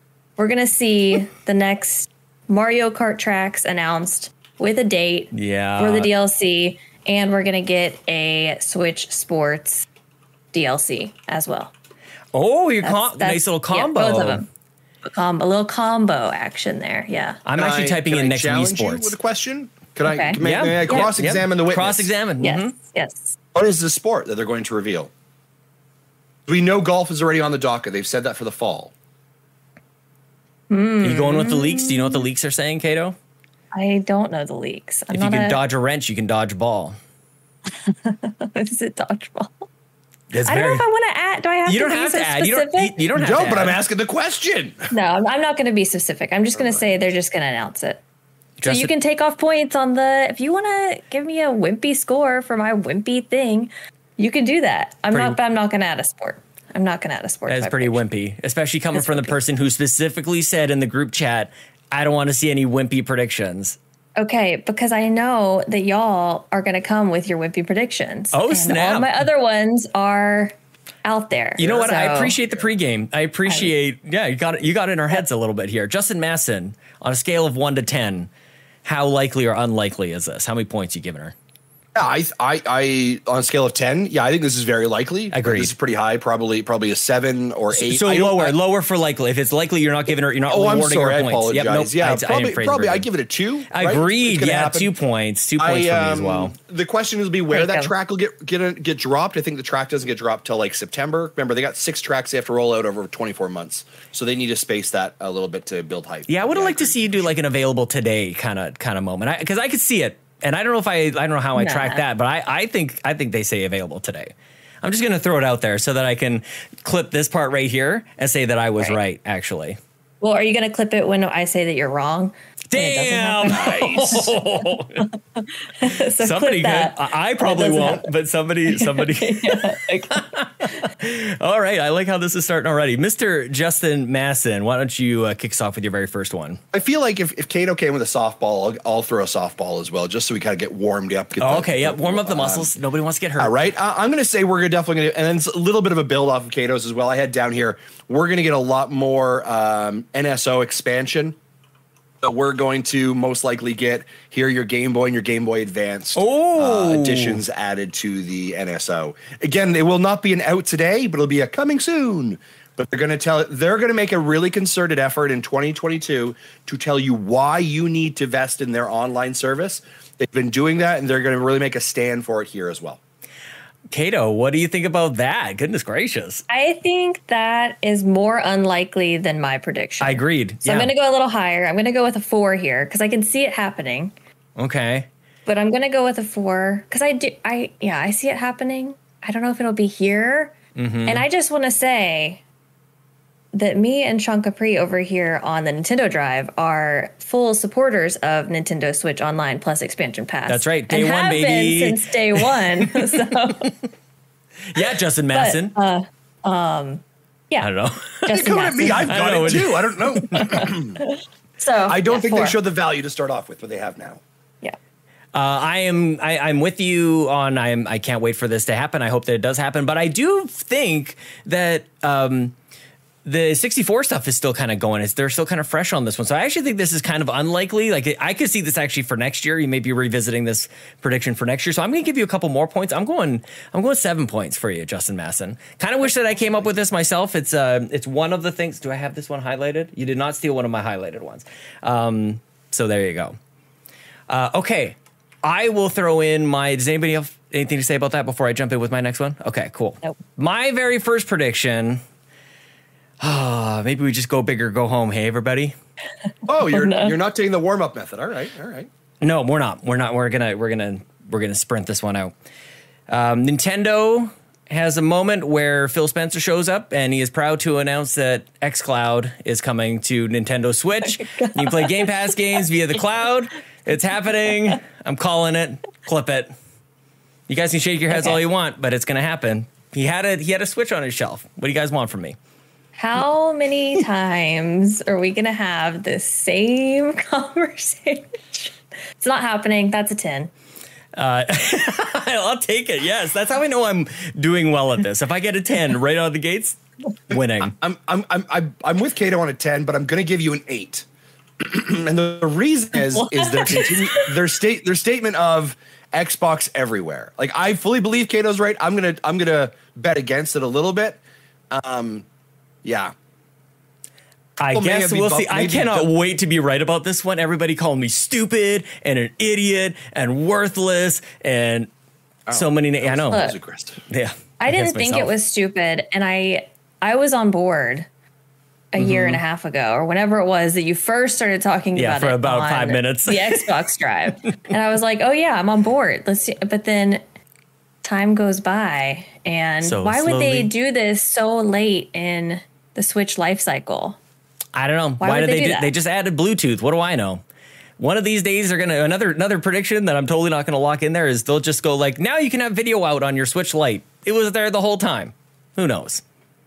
we're going to see the next Mario Kart tracks announced with a date yeah. for the DLC, and we're going to get a Switch Sports DLC as well. Oh, you That's- com- that's- nice little yeah, combo. both of them. Um, a little combo action there. Yeah. I'm Can actually I- typing can in I next Wii challenge you Sports. with a question. Can I Okay. may, Yeah. may I Yeah. cross-examine the witness? Cross-examine. yes. mhm. Yes. What is the sport that they're going to reveal? We know golf is already on the docket. They've said that for the fall. Mm. Are you going with the leaks? Do you know what the leaks are saying, Kato? I don't know the leaks. I'm If you not can a, dodge a wrench, you can dodge a ball. is it dodgeball? That's I don't know if I want to add. Do I have you to don't be have so to add. You specific? don't, you, you don't have No, to but I'm add. asking the question. no, I'm, I'm not going to be specific. I'm just going to say they're just going to announce it. So Just you a- can take off points on the. If you want to give me a wimpy score for my wimpy thing, you can do that. I'm Pretty- not. But I'm not going to add a sport. I'm not going to add a sport. That is to my pretty prediction. wimpy, especially coming That's from the wimpy. person who specifically said in the group chat, I don't want to see any wimpy predictions. Okay, because I know that y'all are going to come with your wimpy predictions. Oh, and snap. All my other ones are out there. You know what? I So- appreciate the pregame. I appreciate, yeah, you got, it- you got it in our heads a little bit here. Justin Masson, on a scale of one to 10, how likely or unlikely is this? How many points you giving her? Yeah, I, I, I, on a scale of ten, yeah, I think this is very likely. Agreed. This is pretty high. Probably, probably a seven or eight. So I don't- lower, I- lower for likely. If it's likely, you're not giving her, you're not oh, I'm rewarding sorry. I her points. apologize. Yep, nope, yeah, I- I didn't probably, phrase it probably. very I good. give it a two. right? It's Agreed. gonna Yeah, happen. two points. Two points I, for me as well. um, The question will be where There you that go. track will get get get dropped. I think the track doesn't get dropped till like September. Remember, they got six tracks they have to roll out over 24 months, so they need to space that a little bit to build hype. Yeah, I would have liked to agree. see you do like an available today kind of kind of moment because I, could see it, and I don't know if I I don't know how I Nah. track that, but I I think I think they say available today. I'm just going to throw it out there so that I can clip this part right here and say that I was right, Right. actually. Well, are you going to clip it when I say that you're wrong? When it doesn't Damn! happen? so somebody good. clip that. I, I probably doesn't won't, happen. but somebody, somebody. Yeah, okay. All right, I like how this is starting already. Mr. Justin Masson, why don't you uh, kick us off with your very first one? I feel like if, if Kato came with a softball, I'll, I'll throw a softball as well, just so we kind of get warmed up. get the- Oh, okay, yeah, warm up the uh, muscles. Nobody wants to get hurt. All right, I, I'm going to say we're gonna definitely going to, and then it's a little bit of a build off of Cato's as well. I had down here, we're going to get a lot more um, NSO expansion. So we're going to most likely get here your Game Boy and your Game Boy Advance uh, Oh. additions added to the NSO. Again, it will not be an out today, but it'll be a coming soon. But they're going to tell they're going to make a really concerted effort in 2022 to tell you why you need to vest in their online service. They've been doing that, and they're going to really make a stand for it here as well. Kato, what do you think about that? Goodness gracious. I think that is more unlikely than my prediction. I agreed. So I'm going to go a little higher. I'm going to go with a four here because I can see it happening. go. Okay. But I'm going to go with a four because I do. I yeah, I see it happening. I don't know if it'll be here. Mm-hmm. And I just want to say that me and Sean Capri over here on the Nintendo Drive are full supporters of Nintendo Switch Online plus expansion pass. That's right. Day and one, have baby. Been since day one. so Yeah, Justin Masson. uh, yeah, I don't know. Just Coming at me, I've I got know. it too. I don't know. So I don't think four. they showed the value to start off with, but they have now. Yeah. Uh, I am I, I'm with you on I'm I can't wait for this to happen. I hope that it does happen, but I do think that um, the 64 stuff is still kind of going. It's, they're still kind of fresh on this one, so I actually think this is kind of unlikely. Like I could see this actually for next year. You may be revisiting this prediction for next year, so I'm going to give you a couple more points. I'm going I'm going seven points for you, Justin Masson. Kind of wish that I came up with this myself. It's uh, it's one of the things. Do I have this one highlighted? You did not steal one of my highlighted ones. Um, so there you go. Uh, okay, I will throw in my. Does anybody have anything to say about that before I jump in with my next one? Okay, cool. Nope. My very first prediction. Ah, maybe we just go big or go home. Hey, everybody. Oh, you're you're not taking the warm up method. All right, all right. No, we're not. We're not. We're gonna. We're gonna. We're gonna sprint this one out. Um, Nintendo has a moment where Phil Spencer shows up and he is proud to announce that XCloud is coming to Nintendo Switch. you can play Game Pass games via the cloud. It's happening. I'm calling it. Clip it. You guys can shake your heads Okay. all you want, but it's gonna happen. He had a he had a Switch on his shelf. What do you guys want from me? How many times are we going to have this same conversation? It's not happening. That's a 10. I'll take it. Yes, that's how I know I'm doing well at this. If I get a ten right out of the gates, winning. I'm I'm I'm I'm, I'm with Kato on a ten, but I'm going to give you an eight. and the reason is is their continu- their state their statement of Xbox everywhere. Like I fully believe Kato's right. I'm gonna I'm gonna bet against it a little bit. Um, yeah. I Well, guess maybe we'll bu- see. I maybe cannot bu- wait to be right about this one. Everybody called me stupid and an idiot and worthiness and so many. Na- I know. That was Look. aggressive. Yeah, I didn't against think myself. it was stupid and I I was on board a year and a half ago or whenever it was that you first started talking Mm-hmm. Yeah, about for it about on five minutes. the Xbox Drive. and I was like, "Oh yeah, I'm on board. Let's see. but then time goes by and So why would slowly. they do this so late in the Switch life cycle? I don't know. Why, would did they they? do do- that? they just added Bluetooth. What do I know? One of these days, they're gonna another another prediction that I'm totally not gonna lock in there is they'll just go like, now you can have video out on your Switch Lite. It was there the whole time. Who knows?